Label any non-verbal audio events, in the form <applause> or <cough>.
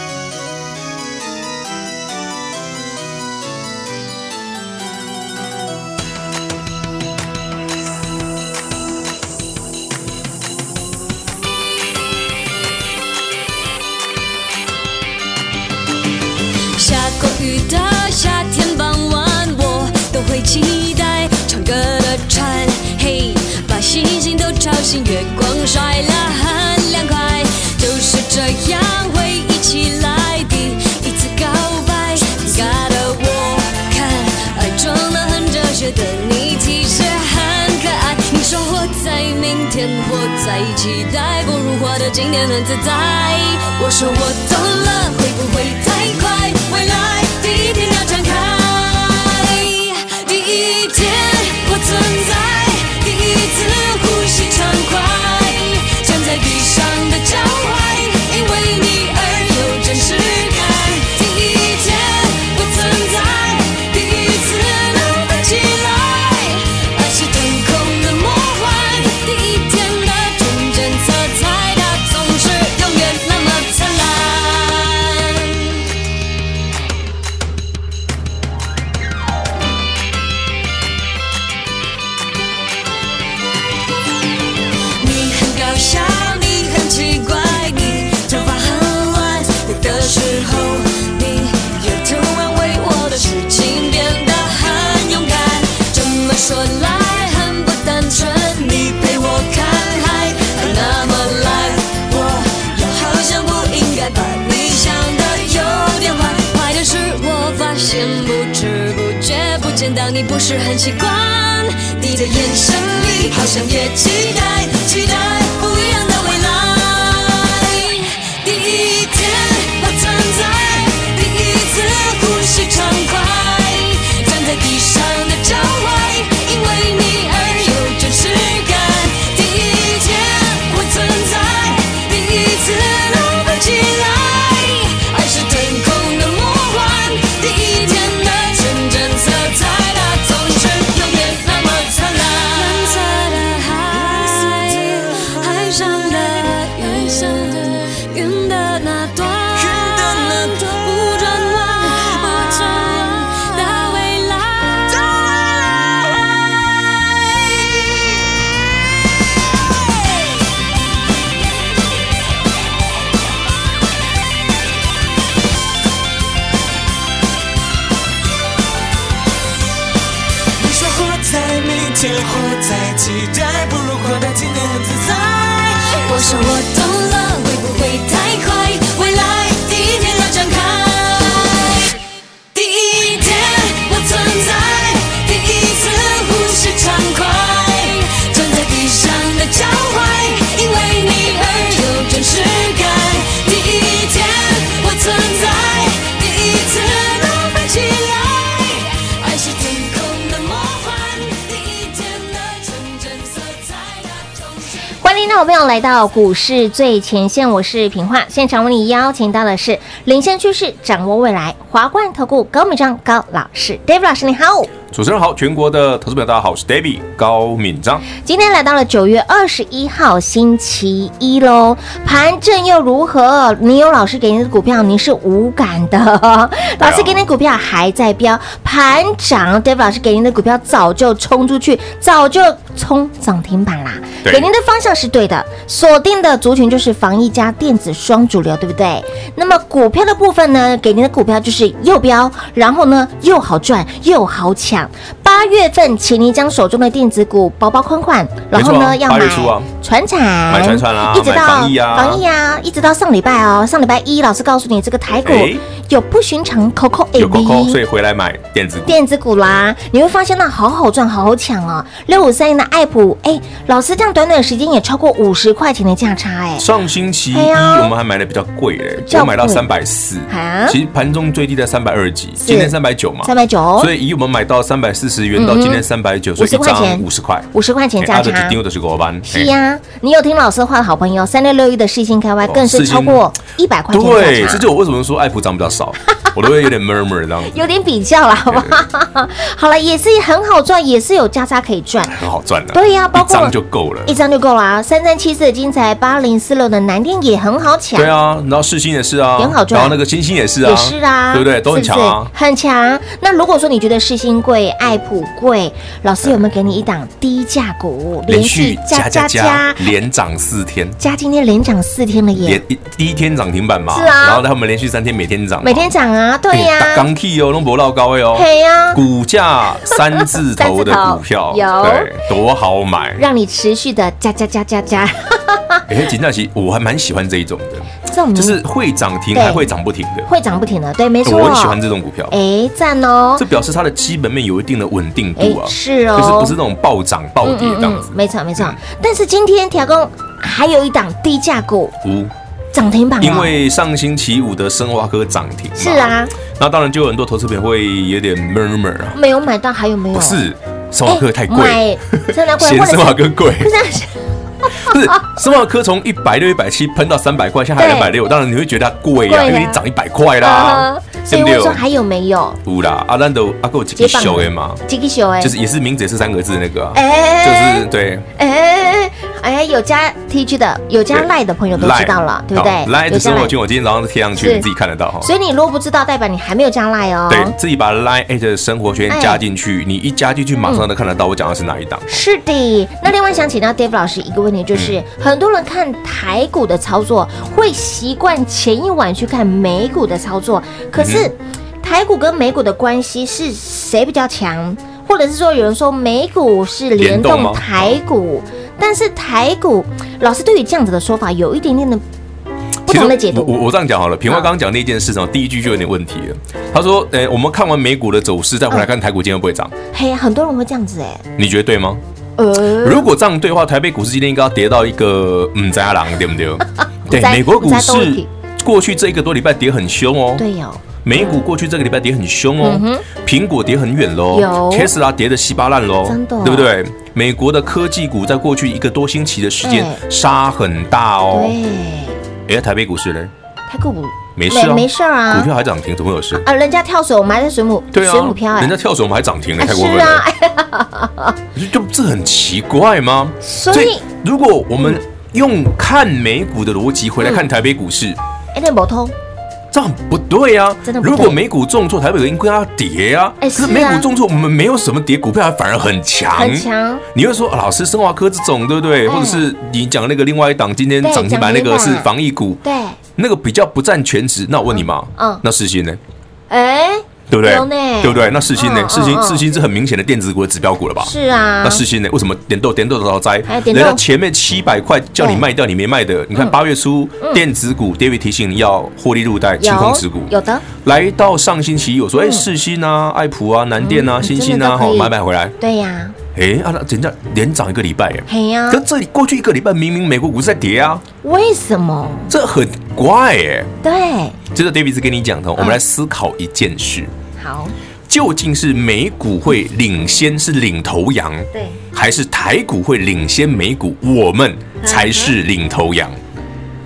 下过雨的夏天傍晚，我都会期待唱歌的蝉，嘿，把星星都吵醒，月光晒了很凉快，就是这样回忆起来第一次告白，尴尬的我看，爱装得很哲学的你其实很可爱，你说活在明天，活在期待，不如活得今天很自在，我说我懂了，会不会太快？未来第一天要展开，第一天我存在，第一次呼吸畅快，站在地上的脚踝，因为你而有真实感。第一天我存在，第一次能飞起来，爱是天空的魔幻，第一天的纯真色彩，它总是永远那么灿烂。你很搞笑，你很奇怪，你头发很乱，有的时候你也突然为我的事情变得很勇敢。这么说来很不单纯，你陪我看海，还那么懒，我又好像不应该把你想的有点坏。坏的是我发现不知不觉不见到你不是很习惯，你的眼神里好像也期待期待不一样的未来。第一天我存在，第一次呼吸畅快，站在地上的脚踝，因为你而有真实感。第一天我存在，第一次能飞起来，爱是天空的魔幻，第一天的纯真色彩，它总是永远那么灿烂。蓝色的海，海上的云，云的那端，不转弯，不转弯到未来。你说活在明天，活在期待，不如活在今天很自在。我说我懂了，会不会太快？未来第一天要展开，第一天我存在，第一次呼吸畅快，站在地上的脚踝，因为你而有真实感。第一天我存在，第一次能飞起来，爱是天空的魔幻，第一天的纯真色彩，它总是。欢迎听众朋友来到股市最前线，我是平化。现场为你邀请到的是领先趋势，掌握未来，华冠投顾高敏章高老师，David 老师你好。主持人好，全国的投资朋友大家好，我是 David 高敏章。今天来到了九月二十一号星期一喽，盘正又如何？你有老师给你的股票，你是无感的。 <laughs> 老师给你的股票还在飙，盘涨，David 老师给您的股票早就冲出去，早就冲涨停板啦。对给您的方向是对的，锁定的族群就是防疫加电子双主流，对不对？那么股票的部分呢，给您的股票就是又标，然后呢又好赚又好抢。八月份，请您将手中的电子股包包款款，然后呢没错要八买月初啊船产，买船产啊一直买到防疫啊防疫啊，一直到上礼拜哦，上礼拜一老师告诉你这个台股哎有不寻常 COCO A 有 Coco，所以回来买电子股。电子股啦，你会发现那好好赚，好好抢哦。六五三零的爱普，哎，老师这样短短的时间也超过五十块钱的价差，哎，上星期一哎呀我们还买的比较贵嘞，较我买到贵三百四啊，其实盘中最低在三百二几，今天三百九嘛，三百九，嗯所以以我们买到三百四十元到今天三百九，所以一50块钱张五十块，五十块钱价哎啊就差丢。的是国班，是啊哎呀、你有听老师的话的好朋友，三六六一的世星开外哦更是世新超过一百块钱价哎对，差这就我为什么说爱普涨比较少，我都会有点 murmur 这样子，有点比较啦，好不好？ <laughs> 好了，也是很好赚，也是有价差可以赚。很好赚的，对呀包一括张就够了一。张就够了啊！三三七四的金财，八零四六的南电也很好抢，对啊，然后世新也是啊，也很好赚然后那个星星也是啊，也是啊，对不对？都很是强是啊。很强。那如果说你觉得世新贵、爱普贵，老师有没有给你一档低价股，连续加加加，连涨四天，加今天连涨四天了连耶，一第一天涨停板嘛，是啊然后他们连续三天每天涨嘛，每天涨啊，对哎呀，钢 K 哦，弄博到高位哦，嘿呀，股价三字头 <laughs> 三字的头股票，有对，多好买，让你持续的加加加加加，哎，金大奇，我还蛮喜欢这一种的，这种就是会涨停对还会涨不停的，会涨不停的，对，没错，我很喜欢这种股票，哎，赞哦这，表示它的基本面有一定的稳定哎度啊，，是哦，就是不是那种暴涨暴跌这样子，嗯没错没嗯错。但是今天调工还有一档低价股无。涨停板哦，因为上星期五的生华科涨停，是啊，，那当然就有很多投资朋友会有点 murmur 啊，没有买到还有没有？不是生哎，华科太贵，买，真 <laughs> 的贵，嫌或者生华科 <laughs> 贵，不是啊不是生华科从一百六、一百七喷到三百块，现在还两百六，当然你会觉得它贵贵 <laughs> 啊，啊因为你涨一百块啦啊，，所以我说还有没有？有啦，阿兰都阿够几个小的嘛，这个小哎，就是也是名字也是三个字的那个啊，就哎，是对。哎哎，有加 TG 的，有加赖的朋友都知道了，对不对？来有的加生活 Line 圈，我今天早上贴上去，是你自己看得到哈。所以你如果不知道，代表你还没有加赖哦。哎对自己把 Line 的生活圈加进去，你一加进去，马嗯上都看得到我讲的是哪一档。是的，那另外想请到 Dave 老师一个问题，嗯就是、很多人看台股的操作会习惯前一晚去看美股的操作，可嗯是、台股跟美股的关系是谁比较强？或者是说有人说美股是联联动动吗台股，但是台股老师对于这样子的说法有一点点的不同的解我我读，啊我这样讲好了，平花刚刚讲那件事情，第一句就有点问题了。他说：“诶，我们看完美股的走势，再回来看台股今天会不会涨？嘿，很多人会这样子哎、你觉得对吗？呃，如果这样对的话，台北股市今天应该要跌到一个嗯怎样狼，对不 <laughs> 对？对，在美国股在兜市底过去这一个多礼拜跌很凶哦。对哦，美股过去这个礼拜跌很凶嗯哼哦，苹果跌很远有喽，Tesla 跌得稀巴烂喽，真的哦对不对？美国的科技股在过去一个多星期的时间对杀很大哦。对，哎，台北股市呢？台股没事啊，没事啊，股票还涨停，怎么会有事？啊，人家跳水，我们还在水母、对啊水母漂，哎、人家跳水我们还涨停呢，啊太过分是啊了，，就这很奇怪吗？所以如果我们用看美股的逻辑回嗯来看台北股市，哎，那某通这样不对啊真的！不对如果美股重挫，台北应该要跌啊。哎可是啊是美股重挫，我们没有什么跌，股票反而很强。很强，你会说啊老师，生华科这种对不对？哎或者是你讲那个另外一档今天对涨停板那个涨停是板防疫股，对，那个比较不占全值。那我问你嘛，嗯那世新呢？哎，对不对有呢？对不对？那世新嗯呢？嗯世新嗯世新是很明显的电子股的指标股了吧？是啊，那世新呢？为什么点豆点豆的遭灾哎？点人豆嗯家前面七百块叫你对卖掉，你没卖的。你看八月初电子股，David 提醒你要获利入袋，清空有持股。有的，来到上星期一，我说哎，世新啊、爱普啊、南电啊、嗯新星真的啊，都可好以买买回来。对呀，哎啊，那人家连涨一个礼拜耶。嘿啊呀可，这里过去一个礼拜，明明美国股市在跌啊，为什么？这很怪哎。对，这个 David 是跟你讲的，我嗯们来思考一件事：好，究竟是美股会领先是领头羊，对，还是台股会领先美股，我们才是领头羊嗯